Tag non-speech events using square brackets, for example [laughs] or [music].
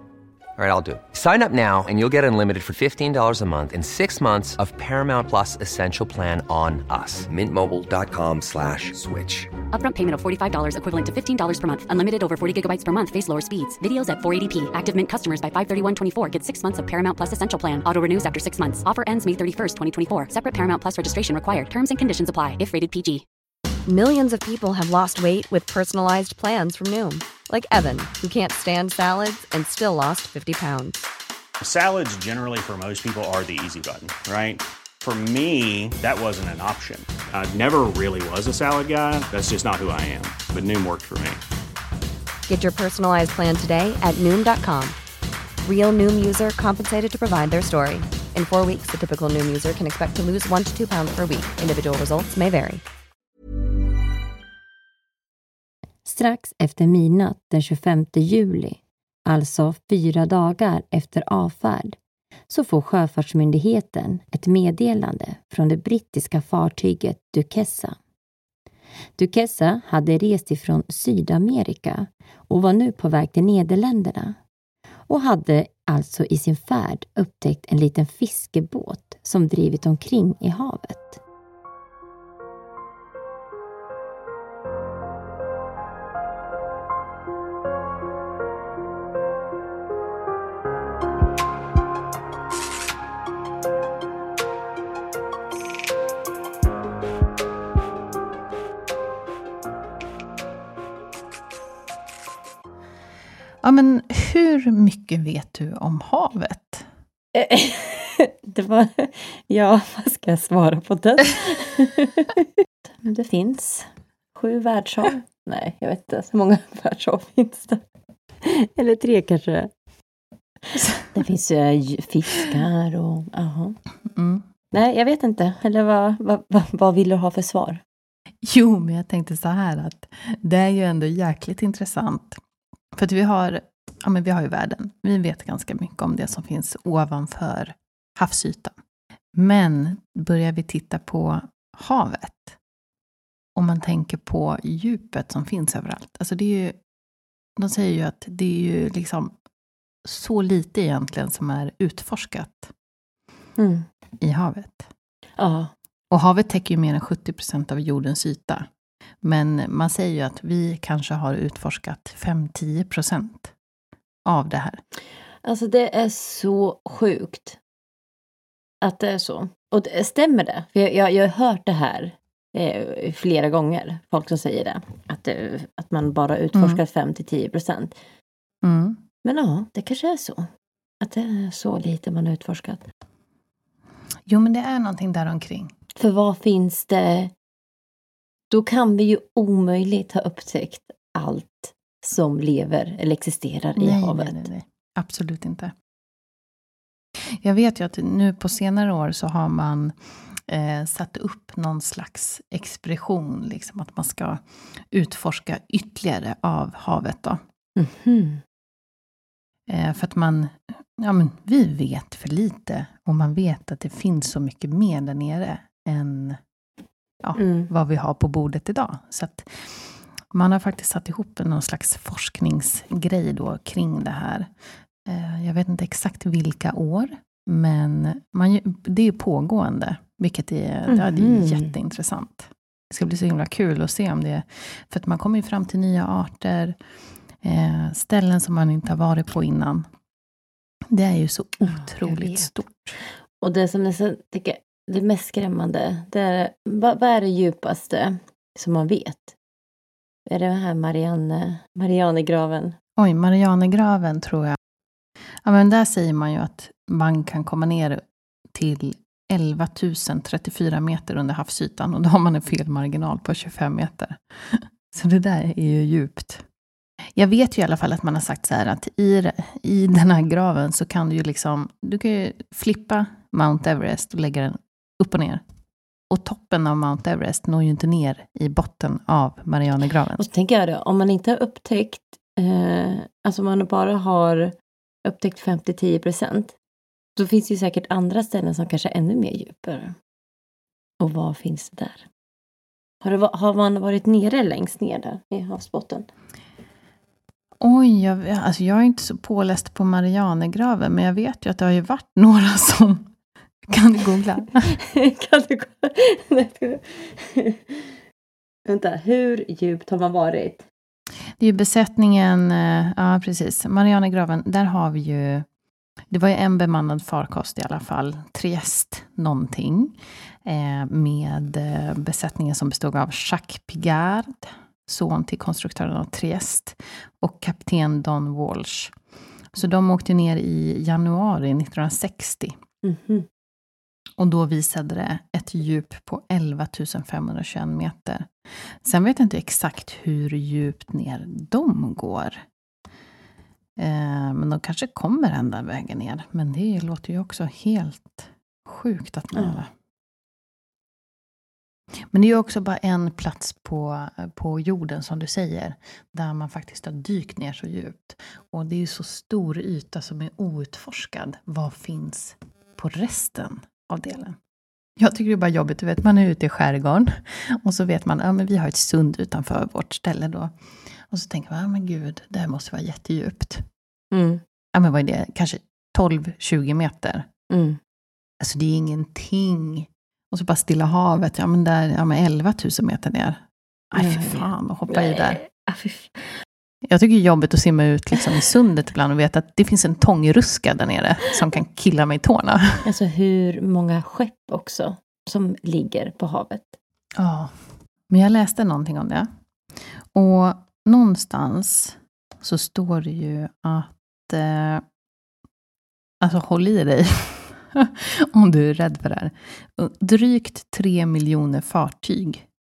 All right, I'll do it. Sign up now and you'll get unlimited for $15 a month in six months of Paramount Plus Essential Plan on us. Mintmobile.com slash switch. Upfront payment of $45 equivalent to $15 per month. Unlimited over 40 gigabytes per month. Face lower speeds. Videos at 480p. Active Mint customers by 531.24 get six months of Paramount Plus Essential Plan. Auto renews after six months. Offer ends May 31st, 2024. Separate Paramount Plus registration required. Terms and conditions apply if rated PG. Millions of people have lost weight with personalized plans from Noom. Like Evan, who can't stand salads and still lost 50 pounds. Salads, generally, for most people, are the easy button, right? For me, that wasn't an option. I never really was a salad guy. That's just not who I am. But Noom worked for me. Get your personalized plan today at Noom.com. Real Noom user compensated to provide their story. In four weeks, the typical Noom user can expect to lose one to two pounds per week. Individual results may vary. Strax efter midnatt den 25 juli, alltså fyra dagar efter avfärd, så får Sjöfartsmyndigheten ett meddelande från det brittiska fartyget Duquesa. Duquesa hade rest ifrån Sydamerika och var nu på väg till Nederländerna och hade alltså i sin färd upptäckt en liten fiskebåt som drivit omkring i havet. Men hur mycket vet du om havet? [laughs] det var... Ja, vad ska jag svara på det? [laughs] det finns sju världshav. Nej, jag vet inte. Så många [laughs] världshav finns det? Eller tre kanske? Det finns ju fiskar och... Aha. Mm. Nej, jag vet inte. Eller vad, vad, vad, vad vill du ha för svar? Jo, men jag tänkte så här att det är ju ändå jäkligt intressant för att vi har, ja men vi har ju världen. Vi vet ganska mycket om det som finns ovanför havsytan. Men börjar vi titta på havet, om man tänker på djupet som finns överallt. Alltså det är ju, de säger ju att det är ju liksom så lite egentligen som är utforskat mm. i havet. Ja. Och havet täcker ju mer än 70 procent av jordens yta. Men man säger ju att vi kanske har utforskat 5-10 procent av det här. Alltså det är så sjukt att det är så. Och det, stämmer det? För jag, jag, jag har hört det här eh, flera gånger, folk som säger det. Att, det, att man bara utforskat mm. 5-10 procent. Mm. Men ja, det kanske är så. Att det är så lite man utforskat. Jo, men det är någonting däromkring. För vad finns det då kan vi ju omöjligt ha upptäckt allt som lever eller existerar nej, i havet. Nej, nej, nej. Absolut inte. Jag vet ju att nu på senare år så har man eh, satt upp någon slags expedition, liksom att man ska utforska ytterligare av havet. Då. Mm -hmm. eh, för att man, ja men vi vet för lite och man vet att det finns så mycket mer där nere än ja, mm. vad vi har på bordet idag. Så att man har faktiskt satt ihop någon slags forskningsgrej då kring det här. Eh, jag vet inte exakt vilka år, men man, det är pågående, vilket är, mm. ja, det är jätteintressant. Det ska bli så himla kul att se om det, för att man kommer ju fram till nya arter, eh, ställen som man inte har varit på innan. Det är ju så otroligt stort. Och det som så, tycker det mest skrämmande, det är, vad, vad är det djupaste som man vet? Är det här Marianne, Marianegraven? Oj, Marianegraven tror jag. Ja, men där säger man ju att man kan komma ner till 11 034 meter under havsytan och då har man en felmarginal på 25 meter. [laughs] Så det där är ju djupt. Jag vet ju i alla fall att man har sagt så här att i, i den här graven så kan du ju liksom, du kan ju flippa Mount Everest och lägga den upp och ner. Och toppen av Mount Everest når ju inte ner i botten av Marianergraven. Och så tänker jag då, om man inte har upptäckt, eh, alltså man bara har upptäckt 50-10 procent, då finns det ju säkert andra ställen som kanske är ännu mer djupare. Och vad finns det där? Har, det, har man varit nere längst ner där i havsbotten? Oj, jag, alltså jag är inte så påläst på Marianergraven, men jag vet ju att det har ju varit [laughs] några som... Kan du googla? [laughs] kan du googla? [laughs] [laughs] Vänta, hur djupt har man varit? Det är ju besättningen, eh, ja precis, Marianergraven, där har vi ju det var ju en bemannad farkost i alla fall, Trieste någonting, eh, med eh, besättningen som bestod av Jacques Pigard, son till konstruktören av Trieste, och kapten Don Walsh. Så de åkte ner i januari 1960. Mm -hmm. Och då visade det ett djup på 11 521 meter. Sen vet jag inte exakt hur djupt ner de går. Eh, men de kanske kommer ända vägen ner. Men det låter ju också helt sjukt att man... Mm. Men det är ju också bara en plats på, på jorden, som du säger, där man faktiskt har dykt ner så djupt. Och det är ju så stor yta som är outforskad. Vad finns på resten av delen? Jag tycker det är bara jobbigt, du vet, man är ute i skärgården och så vet man att ja, vi har ett sund utanför vårt ställe då. Och så tänker man, ja men gud, det här måste vara jättedjupt. Mm. Ja men vad är det, kanske 12-20 meter. Mm. Alltså det är ingenting. Och så bara Stilla havet, ja men där, ja men 11 000 meter ner. Nej fy fan, att hoppa i där. Jag tycker det är jobbigt att simma ut liksom i sundet ibland och veta att det finns en tångruska där nere som kan killa mig i tårna. Alltså hur många skepp också som ligger på havet. Ja, men jag läste någonting om det. Och någonstans så står det ju att... Eh, alltså håll i dig [laughs] om du är rädd för det här. Drygt tre miljoner fartyg